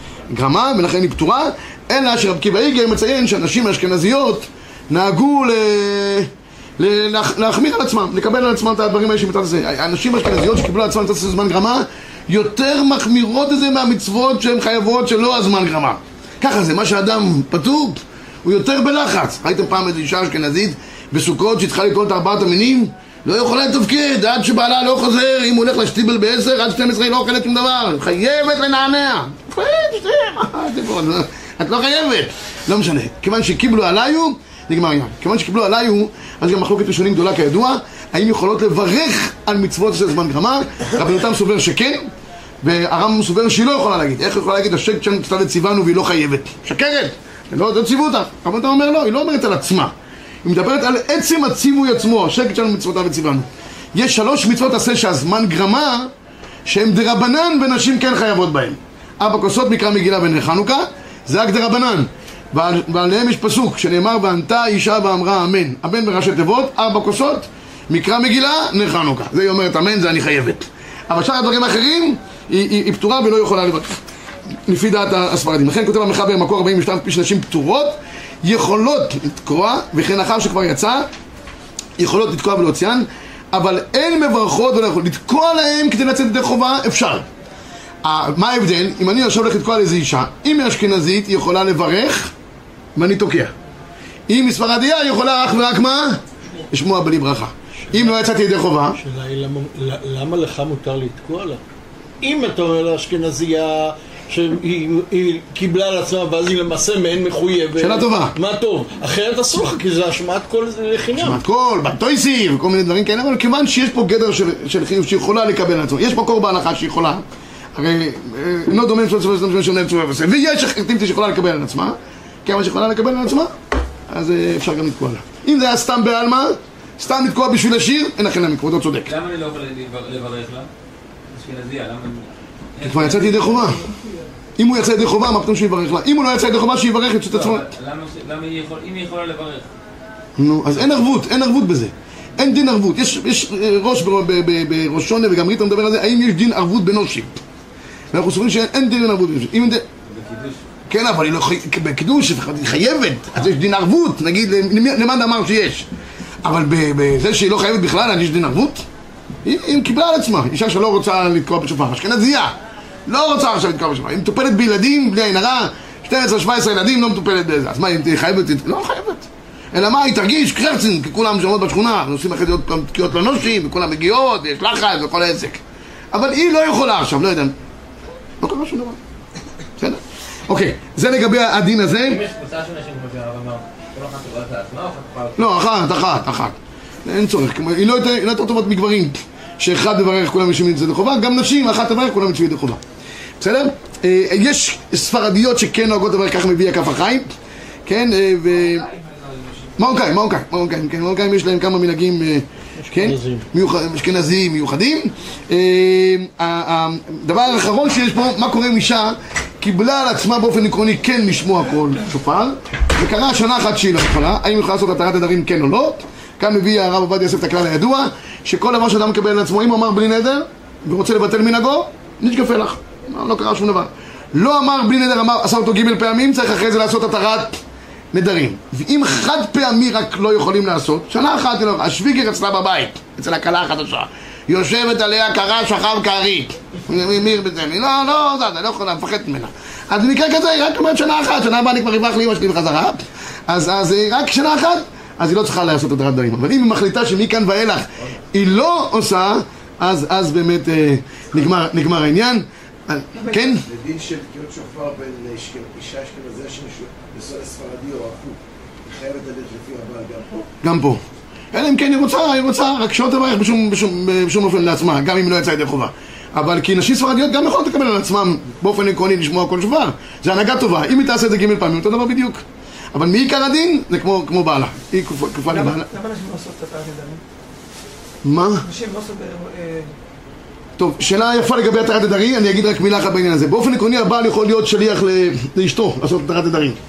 גרמה, ולכן היא פטורה, אלא שרב עקיבא איגר מציין שהנשים האשכנזיות נהגו ל... ל... להחמיר על עצמם, לקבל על עצמם את הדברים האלה שמצוות עשה. הנשים האשכנזיות שקיבלו על עצמם מצוות עשה זמן גרמה, יותר מחמירות את זה מהמצוות שהן חייבות שלא הזמן גרמה. ככה זה, מה שאדם פטור, הוא יותר בלחץ. ראיתם פעם איזו אישה אשכנזית בסוכות שהתחילה לקרוא את ארבעת המינים? לא יכולה לתפקד, עד שבעלה לא חוזר, אם הוא הולך לשטיבל בעשר, עד 12 היא לא אוכלת שום דבר, חייבת לנענע. את לא חייבת. לא משנה, כיוון שקיבלו עליו, נגמר העניין. כיוון שקיבלו עליו, אז גם מחלוקת ראשונים גדולה כידוע, האם יכולות לברך על מצוות של זמן גרמה? רבי יותם סובר שכן, והרמב"ם סובר שהיא לא יכולה להגיד. איך היא יכולה להגיד, השקט שלנו קצת ציוונו והיא לא חייבת? שקרת! לא, לא ציוו אותה. רבי יותם אומר לא, היא לא אומרת על עצמה. היא מדברת על עצם הציווי עצמו, השקט שלנו מצוותיו וציוונו. יש שלוש מצוות עשה שהזמן גרמה, שהן דרבנן ונשים כן חייבות בהן. ארבע כוסות מקרא מגילה ונר חנוכה, זה רק דרבנן. ועל, ועליהם יש פסוק שנאמר וענתה אישה ואמרה אמן. אמן בראשי תיבות, ארבע כוסות, מקרא מגילה, נר חנוכה. זה היא אומרת אמן, זה אני חייבת. אבל שאר הדברים האחרים, היא, היא, היא פטורה ולא יכולה לברך. לפי דעת הספרדים. לכן כותב המחבר במקור 42 פי שנשים פטורות, יכולות לתקוע, וכן אחר שכבר יצא, יכולות לתקוע ולהוציאן, אבל אין מברכות ולא יכולות. לתקוע להם כדי לצאת ידי חובה, אפשר. מה ההבדל? אם אני עכשיו הולך לתקוע לאיזה אישה, אם היא אשכנזית, היא יכולה לברך, ואני תוקע. אם היא ספרדיה, היא יכולה אך ורק מה? לשמוע בלי ברכה. אם לא יצאתי ידי חובה... השאלה היא למה לך מותר לתקוע לה? אם אתה אומר לאשכנזייה שהיא קיבלה על עצמה ואז היא למעשה מעין מחויבת שאלה טובה. מה טוב? אחרת אסור לך כי זה השמעת קול לחינם השמעת קול, בטויסי וכל מיני דברים כאלה אבל כיוון שיש פה גדר של, של חיוב שיכולה לקבל על עצמה יש מקור בהנחה שיכולה הרי אינו דומה למצוות צבא וסתם שונה לצבא וסתם ויש החלטים שיכולה לקבל על עצמה כמה שיכולה לקבל על עצמה אז אפשר גם לתקוע לה אם זה היה סתם בעלמא סתם לתקוע בשביל השיר אין לכם להם כבודו צודק למה אני לא יכול לברך לה? כי כבר יצאתי ידי חובה אם הוא יצא ידי חובה, מה פתאום שיברך לה? אם הוא לא יצא ידי חובה, שיברך את עצמו. למה היא יכולה, לברך? נו, אז אין ערבות, אין ערבות בזה. אין דין ערבות. יש, יש ראש בראש שונה וגם ריטה מדבר על זה, האם יש דין ערבות בנושים? ואנחנו סוברים שאין דין ערבות בנושים. כן, אבל היא לא. בקידוש היא חייבת, אז יש דין ערבות, נגיד, למאן אמר שיש. אבל בזה שהיא לא חייבת בכלל, אז יש דין ערבות? היא קיבלה על עצמה, אישה שלא רוצה לתקוע בשופר, אשכנזייה. לא רוצה עכשיו לתקוע בשופר, היא מטופלת בילדים, בלי עין הרע, 12-17 ילדים, לא מטופלת בזה. אז מה, היא חייבת? לא חייבת. אלא מה, היא תרגיש קרצן, כי כולם שמות בשכונה, נוסעים אחרי זה עוד פעם תקיעות לנושים, וכולם מגיעות, יש לחץ וכל העסק. אבל היא לא יכולה עכשיו, לא יודע. לא קרה שום דבר. בסדר? אוקיי, זה לגבי הדין הזה. אם יש קבוצה של נשים, כמו שהרב אמר, כל אחת תברך לעצמה או אחת תוכל... לא, אחת, אחת, אחת. אין צורך, כמו- היא לא יותר לא טובות מגברים, שאחד מברך כולם יושבים את זה לחובה, גם נשים, אחת תברך כולם יושבים את זה לחובה. בסדר? אה, יש ספרדיות שכן נוהגות לברך ככה מביא הכף החיים, כן? אה, ו... מרוקאים, מרוקאים, מרוקאים, כן, מרוקאים יש להם כמה מנהגים, אה, כן? אשכנזים. מיוחדים. אה, הדבר האחרון שיש פה, מה קורה אם אישה קיבלה על עצמה באופן עקרוני כן לשמוע קול שופר, וקרה שנה אחת שהיא לא יכולה, האם היא יכולה לעשות התרת הדרים כן או לא? כאן מביא הרב עובדיה יוסף את הכלל הידוע, שכל דבר שאדם מקבל על עצמו, אם הוא אמר בלי נדר, ורוצה לבטל מנהגו, נתגפה לך, לא, לא קרה שום דבר. לא אמר בלי נדר, אמר, עשה אותו ג' פעמים, צריך אחרי זה לעשות התרת נדרים. ואם חד פעמי רק לא יכולים לעשות, שנה אחת לא השוויגר אצלה בבית, אצל הכלה החדשה. יושבת עליה קרה שחר כארית. מיר בזה, היא לא, לא, זה, אני לא יכולה, מפחדת ממנה. אז במקרה כזה היא רק אומרת שנה אחת, שנה הבאה אני כבר אברח לאמא שלי בחזרה. אז היא רק שנה אחת, אז היא לא צריכה לעשות התרת דברים. אבל אם היא מחליטה שמכאן ואילך היא לא עושה, אז, אז באמת אה, נגמר, נגמר העניין. אה, כן? זה דין של תקיעות שופר בין אשכ- אישה אשכנזיה שנשואה ספרדי או הפוך. היא חייבת ללכת לפי הבעל גם פה. גם פה. אלא אם כן היא רוצה, היא רוצה רק שלא תברך בשום, בשום, בשום אופן לעצמה, גם אם לא יצאה ידי חובה. אבל כי נשים ספרדיות גם יכולות לקבל על עצמם באופן עקרוני לשמוע כל שופר. זה הנהגה טובה. אם היא תעשה את זה ג' פעמים, אותו דבר בדיוק. אבל מעיקר הדין זה כמו, כמו בעלה. היא כפופה לבעלה. למה נשים לא עושות את התרת נדרים? מה? נשים לא עושות... אה, טוב, שאלה יפה לגבי התרת נדרים, אני אגיד רק מילה אחת בעניין הזה. באופן עקרוני הבעל יכול להיות שליח לאשתו לעשות התרת נדרים.